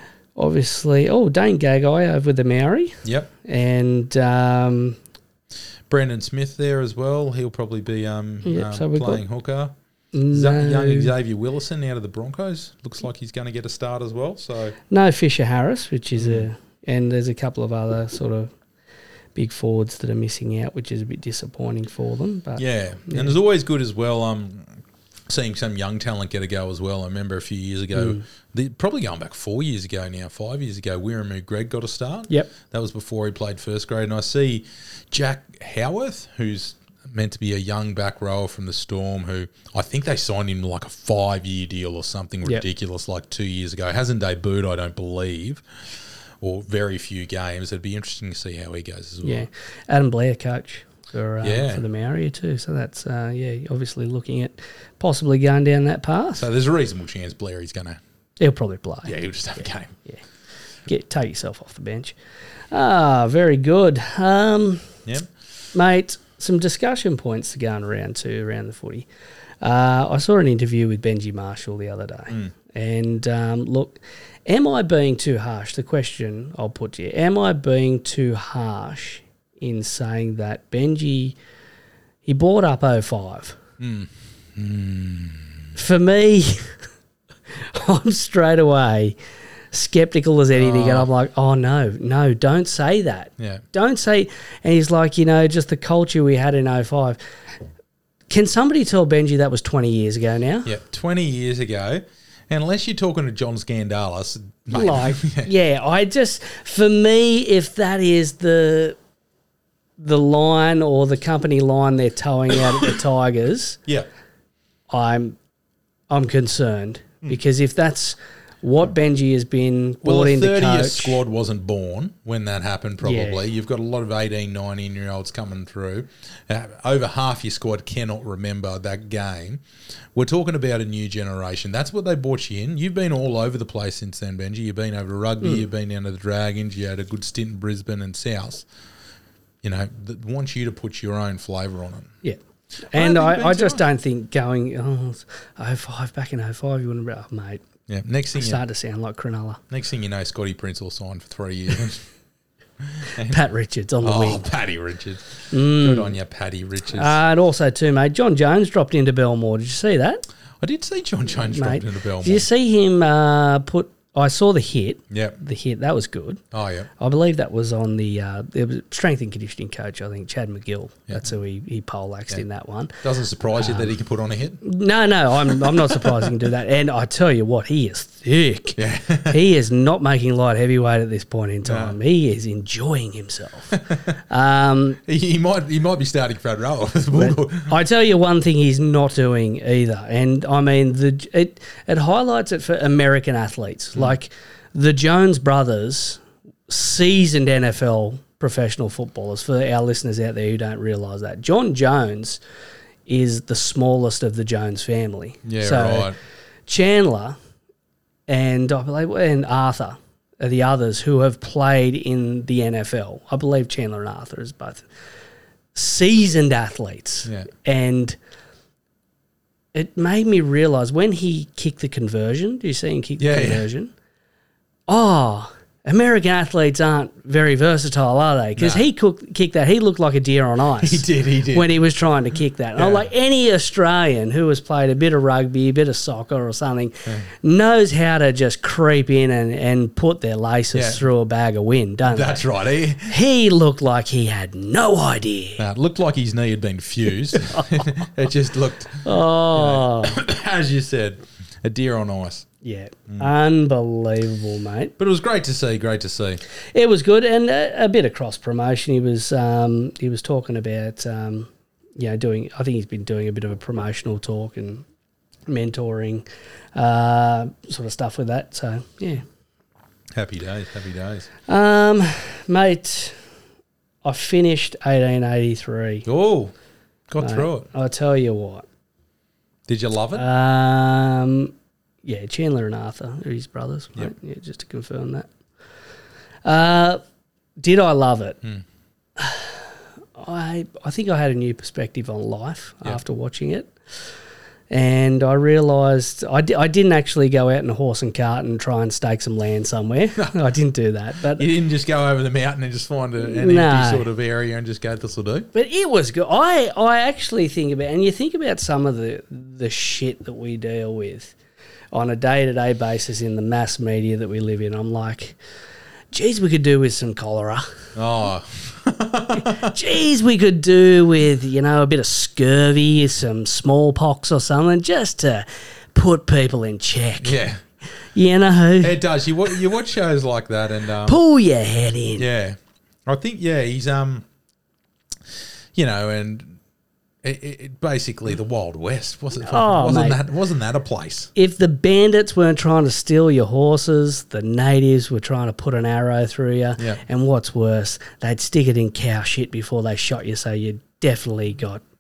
obviously. Oh, Dane Gagai over the Maori, Yep, and um, Brandon Smith there as well. He'll probably be um, Yep, um, so we've got- playing hooker. Z- no, Young Xavier Willison out of the Broncos looks like he's going to get a start as well. So no Fisher Harris, which is Mm. a and there's a couple of other sort of big forwards that are missing out, which is a bit disappointing for them. But Yeah, and it's always good as well. Um, seeing some young talent get a go as well. I remember a few years ago, Mm. the, probably going back four years ago now, five years ago, Wiramu Greg got a start. Yep. that was before he played first grade. And I see Jack Howarth, who's meant to be a young back rower from the Storm, who I think they signed him to like a five-year deal or something Yep. ridiculous, like two years ago. Hasn't debuted, I don't believe. Or very few games. It'd be interesting to see how he goes as well. Yeah, Adam Blair, coach for uh, Yeah. for the Maori too. So that's uh, yeah, obviously looking at possibly going down that path. So there's a reasonable chance Blair is going to. He'll probably play. Yeah, he'll just have a game. Get take yourself off the bench. Ah, very good, um, Yep. mate. Some discussion points Mm. to go on around too around the footy. Uh, I saw an interview with Benji Marshall the other day, And um, look, am I being too harsh? The question I'll put to you: Am I being too harsh in saying that Benji he brought up 05? Hmm. For me, I'm straight away skeptical as anything, and I'm like, oh no, no, don't say that. Yeah. Don't say. And he's like, you know, just the culture we had in 05. Can somebody tell Benji that was 20 years ago now? Yeah, 20 years ago. Unless you're talking to John Scandalis, mate, Like, yeah, I just for me, if that is the the line or the company line they're towing out at the Tigers, yeah, I'm I'm concerned because if that's what Benji has been brought Hmm. Well, in the to 30th coach, squad wasn't born when that happened, probably. You've got a lot of 18, 19 year olds coming through. Uh, over half your squad cannot remember that game. We're talking about a new generation. That's what they brought you in. You've been all over the place since then, Benji. You've been over to rugby, you've been down to the Dragons, you had a good stint in Brisbane and South. You know, th- want you to put your own flavour on it. yeah. And think I, I Ben's just right. don't think going oh, 05 back in 05 you wouldn't oh, mate Yeah. Next thing, you, start to sound like Cronulla next thing you know, Scotty Prince will sign for three years. Pat Richards on the oh, wing Paddy Richards. Good on you, Paddy Richards. Mm. uh, and also too mate John Jones dropped into Belmore did you see that I did see John Jones mate. dropped into Belmont. Did you see him uh, put? I saw the hit. Yep. The hit that was good. Oh yeah. I believe that was on the uh, it was strength and conditioning coach. I think Chad McGill. That's who he, he poleaxed in that one. Doesn't surprise you that Um, he can put on a hit. No, no, I'm I'm not surprised he can do that. And I tell you what, he is thick. Yeah. he is not making light heavyweight at this point in time. He is enjoying himself. um, He, he might he might be starting Brad Rowe. as a Bulldog. I tell you one thing he's not doing either, and I mean the it it highlights it for American Hmm. athletes like the Jones brothers, seasoned NFL professional footballers. For our listeners out there who don't realise that John Jones is the smallest of the Jones family. Yeah, so right. Chandler and I believe and Arthur are the others who have played in the NFL. I believe Chandler and Arthur is both seasoned athletes. Yeah. And it made me realize when he kicked the conversion, do you see him kick Yeah, the yeah. conversion? Oh, American athletes aren't very versatile, are they? Because he cook, kicked that. He looked like a deer on ice. He did, he did. When he was trying to kick that. And I'm Yeah. like, any Australian who has played a bit of rugby, a bit of soccer or something, knows how to just creep in and, and put their laces Yeah. through a bag of wind, don't they? That's right. He He looked like he had no idea. uh, it looked like his knee had been fused. it just looked, Oh, as you said, a deer on ice. yeah. Unbelievable, mate. But it was great to see. Great to see. It was good and a, a bit of cross promotion. He was um, he was talking about um, you know doing I think he's been doing a bit of a promotional talk and mentoring uh, sort of stuff with that. So, yeah. Happy days. Happy days. Um, mate, I finished 1883. Oh, got through it. I tell you what. Did you love it? Um, yeah, Chandler and Arthur are his brothers. Right? Yep. Yeah, just to confirm that. Uh, did I love it? Hmm. I I think I had a new perspective on life after watching it, and I realised I di- I didn't actually go out in a horse and cart and try and stake some land somewhere. I didn't do that, but you didn't just go over the mountain and just find a, an No. empty sort of area and just go, "This will do." But it was good. I, I actually think about and you think about some of the the shit that we deal with on a day to day basis in the mass media that we live in. I'm like, geez, we could do with some cholera. Oh, Geez, we could do with you know a bit of scurvy, some smallpox or something, just to put people in check. yeah, You know, it does. You wa- you watch shows like that, and um, pull your head in. Yeah, I think yeah he's um, you know, and it, it, it basically the Wild West wasn't Oh, wasn't mate. that wasn't that a place? if the bandits weren't trying to steal your horses, the natives were trying to put an arrow through you. Yeah. And what's worse, they'd stick it in cow shit before they shot you, so you definitely got